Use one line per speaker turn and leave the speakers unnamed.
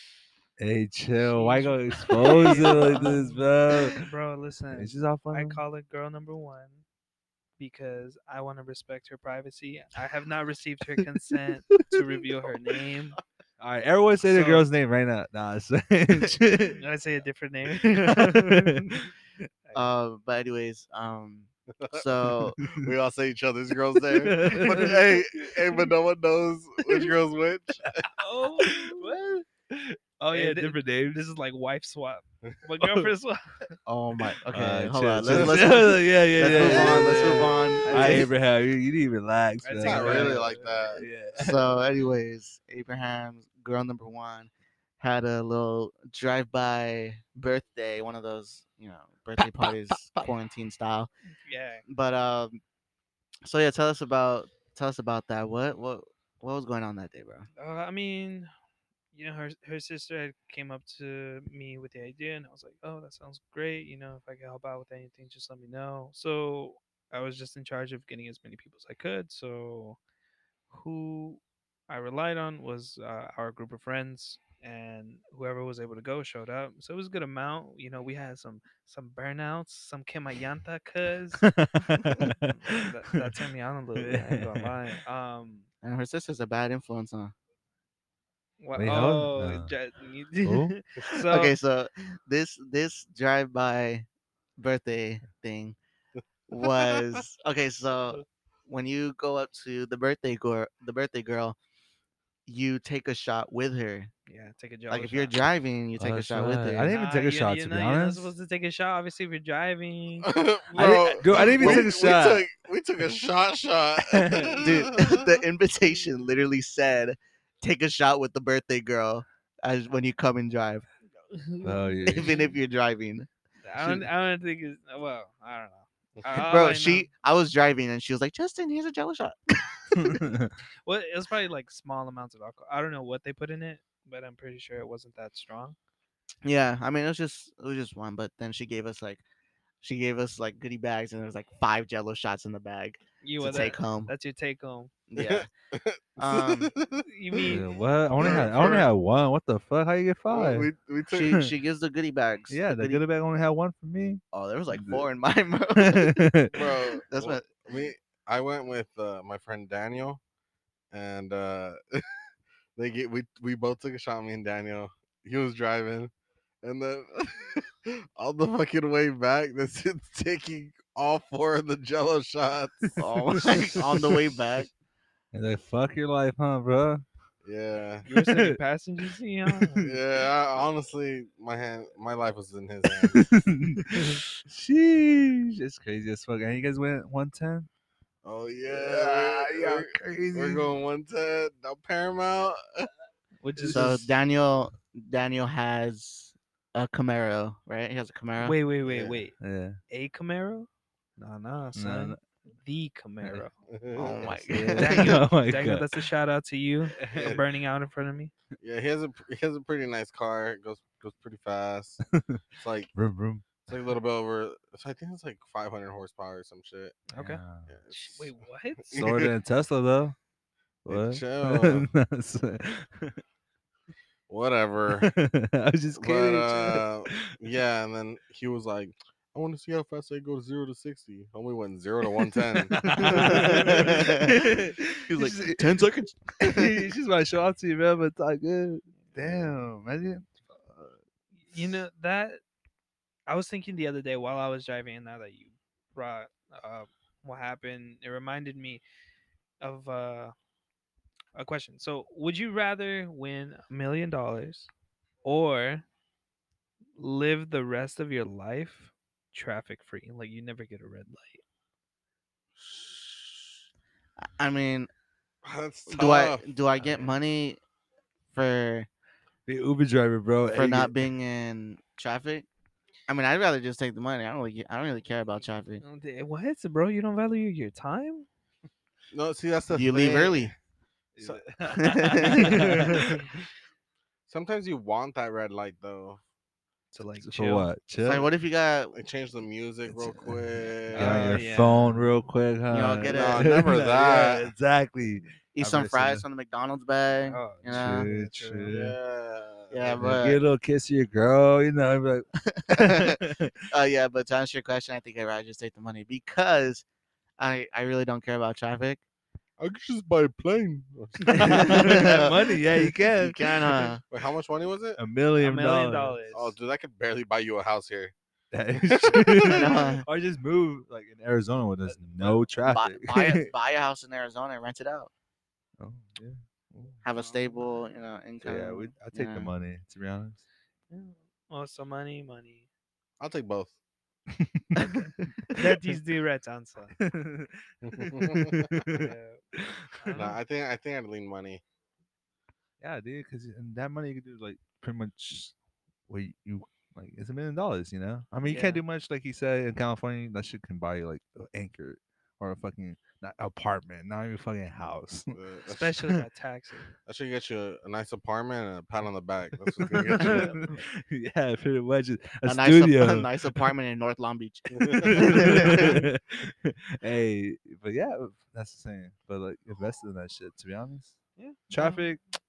Hey, chill. Why go expose it like this, bro?
Bro, listen.
It's just all fun.
I call it girl number one because I want to respect her privacy. I have not received her consent to reveal her name.
all right, everyone say the
So-
girl's name right now. Nah, it's
Did I say a different name?
Uh, but anyways, um, so
We all say each other's girls there. But hey, hey, but no one knows which girl's which.
oh, what? Oh yeah,
Hey,
thi-
different names.
This is like wife swap, but girlfriend swap.
oh my, okay,
Uh,
hold
chill,
on,
chill.
let's, let's,
yeah, yeah,
let's
yeah,
move
yeah,
on, let's
yeah.
move on.
All right,
take-
Abraham, you, you need to relax.
I
man.
take
Not
it
really
back.
like that.
Yeah.
so anyways abraham's girl number one had a little drive-by birthday one of those you know birthday parties quarantine style
Yeah.
but um so yeah tell us about tell us about that what what what was going on that day bro
Uh, I mean, you know, her her sister had came up to me with the idea, and I was like, "Oh, that sounds great. You know, if I can help out with anything, just let me know." So I was just in charge of getting as many people as I could. So who I relied on was uh, our group of friends, and whoever was able to go showed up. So it was a good amount. You know, we had some some burnouts, some kemayanta cuz. that, that turned me on a little bit. I ain't gonna lie. Um,
and her sister's a bad influence on
Wha-
Wait, how-
oh,
no.
ju- you
Oh?
did- so
okay so this this drive-by birthday thing was okay so when you go up to the birthday girl the birthday girl you take a shot with her
yeah, take a job.
like if you're driving you take
Oh,
a shot with
shit.
her
I didn't even take a shot,
You're
to
not,
be
you're not
honest.
supposed to take a shot, obviously, if you're driving.
Bro,
dude, I didn't even
we-
take a
we
shot.
took- We took, a shot shot.
dude the invitation literally said take a shot with the birthday girl as when you come and drive
Oh, yeah.
even if you're driving
I don't. I don't think it's uh, well. I don't know. Uh, all
bro
I know-
she i was driving and she was like justin here's a jello shot
Well, it was probably like small amounts of alcohol. I don't know what they put in it, but I'm pretty sure it wasn't that strong.
Yeah, I mean it was just it was just one, but then she gave us like she gave us like goodie bags and there was like five jello shots in the bag
You
to
were
take home.
That's your take home.
Yeah. um
You
Yeah,
mean?
what? I only
For-
had I only
for-
had one. What the fuck? How you get five?
we, we took
she she gives the goodie bags.
yeah, the good bag only had one for me.
Oh, there was like
the-
four in mine, bro.
Bro,
bro.
That's
wh-
what
we I went with uh, my friend Daniel, and uh, they get we we both took a shot. Me and Daniel. He was driving, and then all the fucking way back, this is taking all four of the Jello shots.
oh, like, on the way back.
and like fuck your life, huh, bro?
Yeah,
You were sitting passenger seat, huh?
yeah. I, honestly, my hand, my life was in his hands.
Sheesh, it's crazy as fuck. And you guys went one ten?
Oh
Ah,
yeah, we're,
yeah,
we're-
crazy.
we're going one ten. Now Paramount.
Which is
So Daniel Daniel has a Camaro, right? He has a Camaro.
wait, wait, wait,
Yeah.
wait.
Yeah.
A Camaro? Nah, nah, son.
no.
The Camaro.
Oh my
Yeah.
Daniel,
Oh my
Daniel
God.
that's a shout out to you for burning out in front of me.
Yeah, he has a pr- he has a pretty nice car. It goes goes pretty fast. It's like
Vroom, vroom.
it's like a little bit over. it's- I think it's like 500 horsepower or some shit.
Okay.
Yeah.
Yeah,
Sh-
it's-
Wait, what?
Slower than Tesla though.
Hey,
What?
chill.
That's-
whatever.
I was just
But,
kidding.
uh, yeah, and then he was like, "I want to see how fast I go to zero to 60." Homie went zero to 110.
He was like ten seconds.
She's just my show off to you, man, but it's all good. Damn, imagine.
You know that I was thinking the other day while I was driving, and now that you brought up what happened, it reminded me of uh, a question. So, would you rather win a million dollars or live the rest of your life traffic free. Like you never get a red light.
I mean,
That's tough.
do I do I get
mean-
money for
The Uber driver, bro.
for
hey,
not being in traffic? I mean, I'd rather just take the money. I don't really, ge- I don't really care about traffic.
Oh, d- What, bro? You don't value your time?
No, see that's the
You leave
thing.
early.
So-
so
Sometimes you want that red light though.
like
for what? Chill.
It's like, what if you got?
Like change the music
It's-
real
uh,
quick. Ah,
Get on
Yeah,
your
yeah.
phone real quick, huh?
know, get
No, it- never
Yeah,
that.
exactly.
Eat
I
some
miss
fries
that.
from the McDonald's bag.
Oh,
you know?
True,
yeah.
true.
Yeah,
Like,
but-
Get a little kiss to your girl, you know. be like,
Oh yeah, but to answer your question, I think I'd rather just take the money because I I really don't care about traffic.
I could just buy a plane.
money, yeah, you can.
You can, uh,
Wait, how much money was it?
a million,
a million dollars.
Oh, dude, I could barely buy you a house here.
That is true.
No.
Or just move like in Arizona where there's no
buy,
traffic.
buy, a, buy a house in Arizona and rent it out.
Oh, yeah. Well,
Have a stable, you know,
so
income.
yeah, we, I'll take
yeah.
the money, to be honest.
Oh, so money, money.
I'll take both.
That is the right answer.
nah,
Yeah. Um, I don't-
I think I think I'd lean money.
yeah, dude, because that money you can do like pretty much what you- you like. It's a million dollars, you know. I mean, you can't
Yeah.
do much, like he said in California. That shit can buy you like an anchor or a fucking not apartment, not even fucking house.
Uh, that sh-
Especially that taxes.
that should get you a, a nice apartment and a pat on the back. That's what's gonna get you.
yeah, pretty much a,
A nice, ap-
studio.
a nice apartment in North Long Beach.
hey, but yeah, uh, that's the same. But like invested in that shit, to be honest.
Yeah.
Traffic,